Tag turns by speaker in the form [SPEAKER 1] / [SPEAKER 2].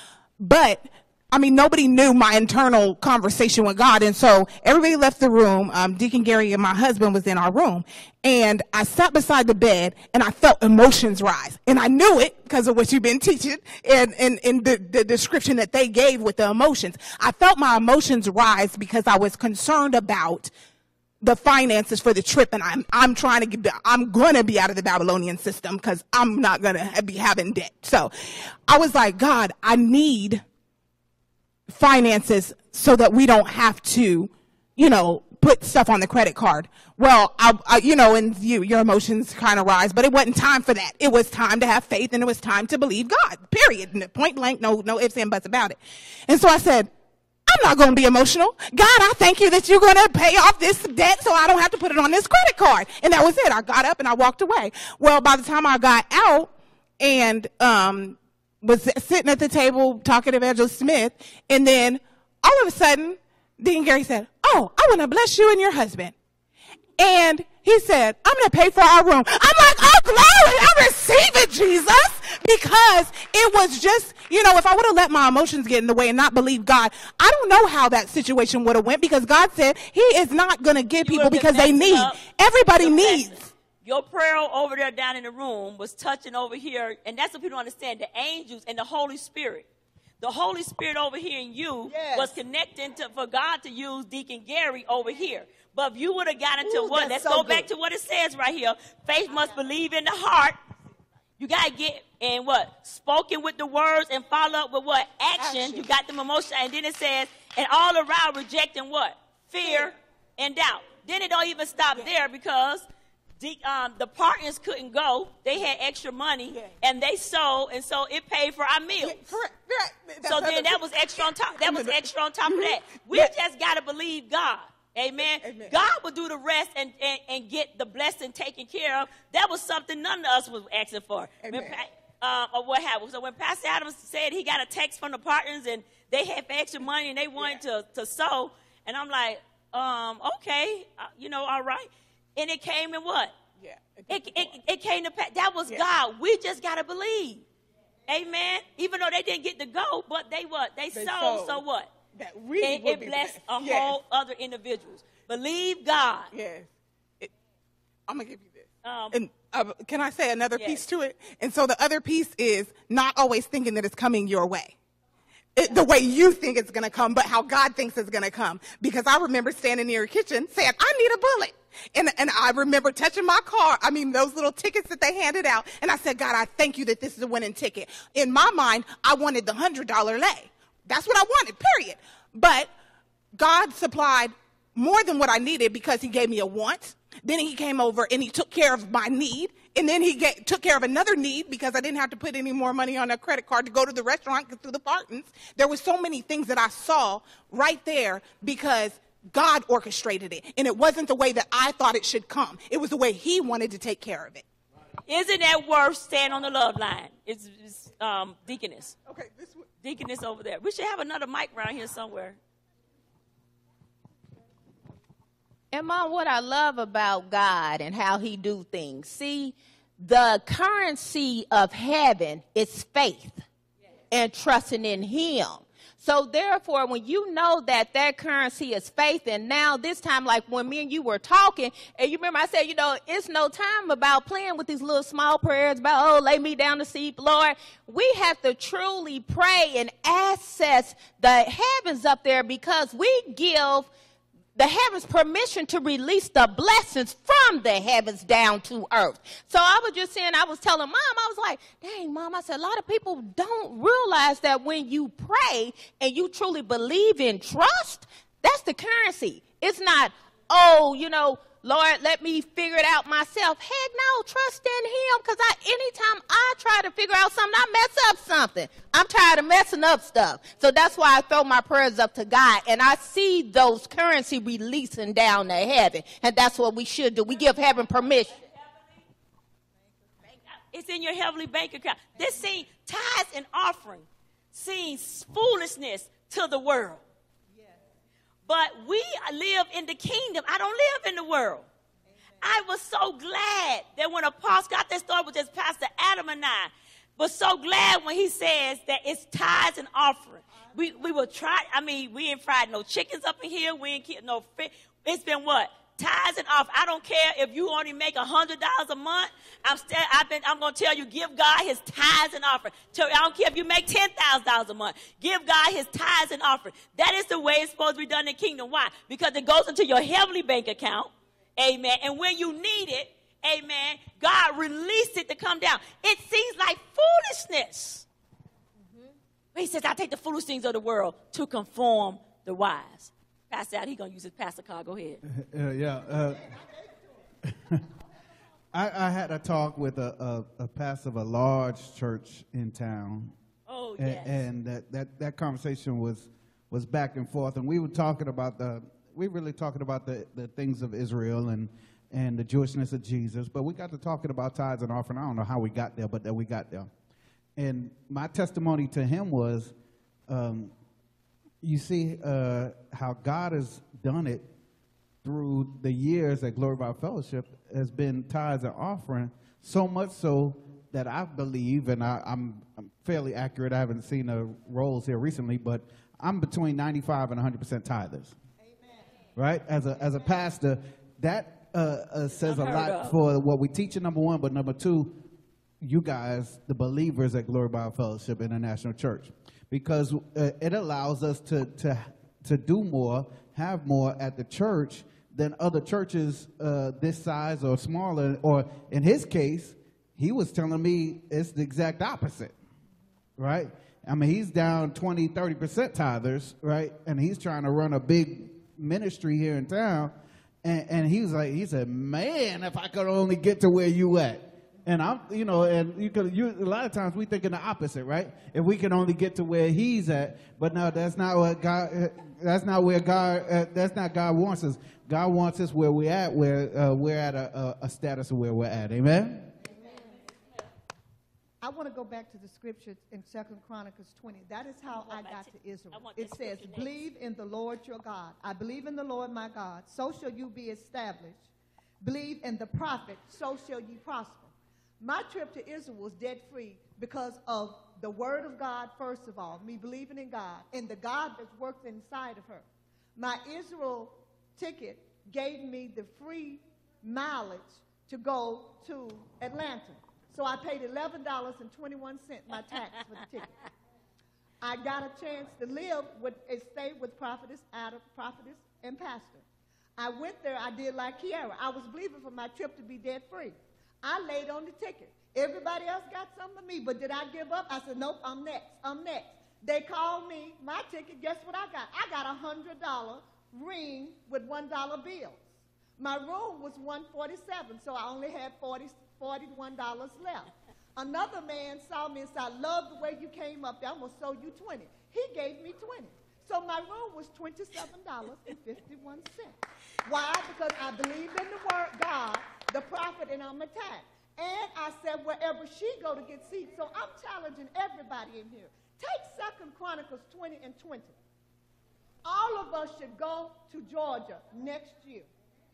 [SPEAKER 1] But I mean, nobody knew my internal conversation with God. And so everybody left the room. Um, Deacon Gary and my husband was in our room. And I sat beside the bed and I felt emotions rise. And I knew it because of what you've been teaching and, and, and the, the description that they gave with the emotions. I felt my emotions rise because I was concerned about the finances for the trip and I'm, I'm trying to get, I'm going to be out of the Babylonian system because I'm not going to be having debt. So I was like, God, I need finances so that we don't have to, you know, put stuff on the credit card. Well, I, I you know, and you, your emotions kind of rise, but it wasn't time for that. It was time to have faith and it was time to believe God, period. Point blank, no, no ifs and buts about it. And so I said, I'm not going to be emotional. God, I thank you that you're going to pay off this debt so I don't have to put it on this credit card. And that was it. I got up and I walked away. Well, by the time I got out and, um, was sitting at the table talking to Evangelist Smith, and then all of a sudden, Deacon Gary said, Oh, I want to bless you and your husband. And he said, I'm going to pay for our room. I'm like, oh, glory, I receive it, Jesus. Because it was just, you know, if I would have let my emotions get in the way and not believe God, I don't know how that situation would have went because God said he is not going to give
[SPEAKER 2] You
[SPEAKER 1] people because they need. Everybody needs.
[SPEAKER 2] Your prayer over there down in the room was touching over here, and that's what people don't understand. The angels and the Holy Spirit. The Holy Spirit over here in you
[SPEAKER 1] Yes.
[SPEAKER 2] was connecting to for God to use Deacon Gary over here. But if you would have gotten to what? Let's
[SPEAKER 1] so
[SPEAKER 2] go back to what it says right here. Faith must believe in the heart. You gotta get and what? Spoken with the words and follow up with what? Action.
[SPEAKER 1] Action.
[SPEAKER 2] You got them emotion, and then it says, and all around rejecting what? Fear and doubt. Then it don't even stop there because the, um, the partners couldn't go. They had extra money
[SPEAKER 1] Yeah.
[SPEAKER 2] and they sold, and so it paid for our meals.
[SPEAKER 1] Correct. Right.
[SPEAKER 2] So then that was extra on top. That was extra on top of that. We
[SPEAKER 1] Yeah.
[SPEAKER 2] just got to believe God. Amen.
[SPEAKER 1] Amen.
[SPEAKER 2] God will do the rest and, and, and get the blessing taken care of. That was something none of us was asking for. When
[SPEAKER 1] Amen.
[SPEAKER 2] Pa- um, or what happened. So when Pastor Adams said he got a text from the partners and they had extra money and they wanted to, to sow, and I'm like, um, okay, uh, you know, all right. And it came in what?
[SPEAKER 1] Yeah.
[SPEAKER 2] It, it, it came to pass. That was
[SPEAKER 1] Yeah.
[SPEAKER 2] God. We just got to believe. Amen. Even though they didn't get to go, but they what? They,
[SPEAKER 1] They
[SPEAKER 2] sold,
[SPEAKER 1] sold.
[SPEAKER 2] So what?
[SPEAKER 1] That we
[SPEAKER 2] it,
[SPEAKER 1] will
[SPEAKER 2] it blessed
[SPEAKER 1] blessed.
[SPEAKER 2] a
[SPEAKER 1] Yes.
[SPEAKER 2] whole other individuals. Believe God.
[SPEAKER 1] Yes. It, I'm gonna give you this.
[SPEAKER 2] Um,
[SPEAKER 1] and uh, can I say another
[SPEAKER 2] Yes.
[SPEAKER 1] piece to it? And so the other piece is not always thinking that it's coming your way. It, the way you think it's going to come, but how God thinks it's going to come. Because I remember standing near a kitchen saying, I need a bullet. And, and I remember touching my car. I mean, those little tickets that they handed out. And I said, God, I thank you that this is a winning ticket. In my mind, I wanted the $100 lay. That's what I wanted, period. But God supplied more than what I needed because he gave me a want. Then he came over and he took care of my need. And then he ga- took care of another need because I didn't have to put any more money on a credit card to go to the restaurant through the Bartons. There were so many things that I saw right there because God orchestrated it. And it wasn't the way that I thought it should come. It was the way he wanted to take care of it.
[SPEAKER 2] Isn't that worth staying on the love line? It's, it's um, deaconess.
[SPEAKER 1] Okay, this one.
[SPEAKER 2] Deaconess over there. We should have another mic around here somewhere.
[SPEAKER 3] And mom, what I love about God and how he do things. See, the currency of heaven is faith and trusting in him. So therefore, when you know that that currency is faith, and now this time, like when me and you were talking, and you remember I said, you know, it's no time about playing with these little small prayers about, oh, lay me down to sleep, Lord. We have to truly pray and access the heavens up there because we give the heavens permission to release the blessings from the heavens down to earth. So I was just saying, I was telling mom, I was like, dang, mom, I said, a lot of people don't realize that when you pray and you truly believe in trust, that's the currency. It's not, oh, you know, Lord, let me figure it out myself. Heck no, trust in him. Because I anytime I try to figure out something, I mess up something. I'm tired of messing up stuff. So that's why I throw my prayers up to God. And I see those currency releasing down to heaven. And that's what we should do. We give heaven permission.
[SPEAKER 2] It's in your heavenly bank account. This seems tithes and offering seems foolishness to the world. But we live in the kingdom. I don't live in the world. I was so glad that when Apostle got that story with just Pastor Adam and I, was so glad when he says that it's tithes and offering. We we will try. I mean, we ain't fried no chickens up in here. We ain't killed no fish. It's been what tithes and offering. I don't care if you only make a hundred dollars a month. I'm still. I've been. I'm gonna tell you, give God His tithes and offering. Tell- I don't care if you make ten thousand dollars a month. Give God His tithes and offering. That is the way it's supposed to be done in the kingdom. Why? Because it goes into your heavenly bank account. Amen. And when you need it, amen, God released it to come down. It seems like foolishness. But he says, I take the foolish things of the world to conform the wise. Pass out. He gonna use his pastor card. Go ahead.
[SPEAKER 4] Uh, yeah. Uh, I, I had a talk with a, a, a pastor of a large church in town.
[SPEAKER 2] Oh yes.
[SPEAKER 4] And, that, that, that conversation was, was back and forth. And we were talking about the, we really talking about the, the things of Israel and, and the Jewishness of Jesus. But we got to talking about tithes and offering. I don't know how we got there, but that we got there. And my testimony to him was, um, you see uh, how God has done it through the years at Glory Bible Fellowship has been tithes and offering, so much so that I believe, and I, I'm, I'm fairly accurate, I haven't seen the rolls here recently, but I'm between 95 and 100% tithers. Amen. Right? As a, as a pastor, that uh, uh, says a lot
[SPEAKER 2] of.
[SPEAKER 4] for what we teach in number one, but number two, you guys, the believers at Glory Bible Fellowship International Church, because uh, it allows us to, to, to do more, have more at the church than other churches uh, this size or smaller. Or in his case, he was telling me it's the exact opposite, right? I mean, he's down 20, 30% tithers, right? And he's trying to run a big ministry here in town. And, and he was like, he said, man, if I could only get to where you at. And I'm, you know, and you could, you, a lot of times we thinking the opposite, right? If we can only get to where he's at, but no, that's not what God, uh, that's not where God, uh, that's not God wants us. God wants us where we're at, where uh, we're at a, a, a status of where we're at. Amen?
[SPEAKER 5] I want to go back to the scripture in Second Chronicles 20. That is how I
[SPEAKER 2] back
[SPEAKER 5] got
[SPEAKER 2] to-
[SPEAKER 5] to Israel. It says,
[SPEAKER 2] next.
[SPEAKER 5] Believe in the Lord your God. I believe in the Lord my God. So shall you be established. Believe in the prophet. So shall you prosper. My trip to Israel was debt free because of the word of God, first of all, me believing in God, and the God that works inside of her. My Israel ticket gave me the free mileage to go to Atlanta. So I paid $11.21 my tax for the ticket. I got a chance to live with and stay with prophetess, Adam, prophetess, and pastor. I went there, I did like Kiara. I was believing for my trip to be debt free. I laid on the ticket. Everybody else got some of me, but did I give up? I said, nope, I'm next. I'm next. They called me, my ticket, guess what I got? I got a hundred dollar ring with one dollar bills. My room was 147, so I only had 40, $41 left. Another man saw me and said, I love the way you came up there. I'm going to sow you 20. He gave me 20. So my room was $27.51. Why? Because I believe in the word God, the prophet, and I'm attacked. And I said, wherever she go to get seats. So I'm challenging everybody in here. Take Second Chronicles 20 and 20. All of us should go to Georgia next year.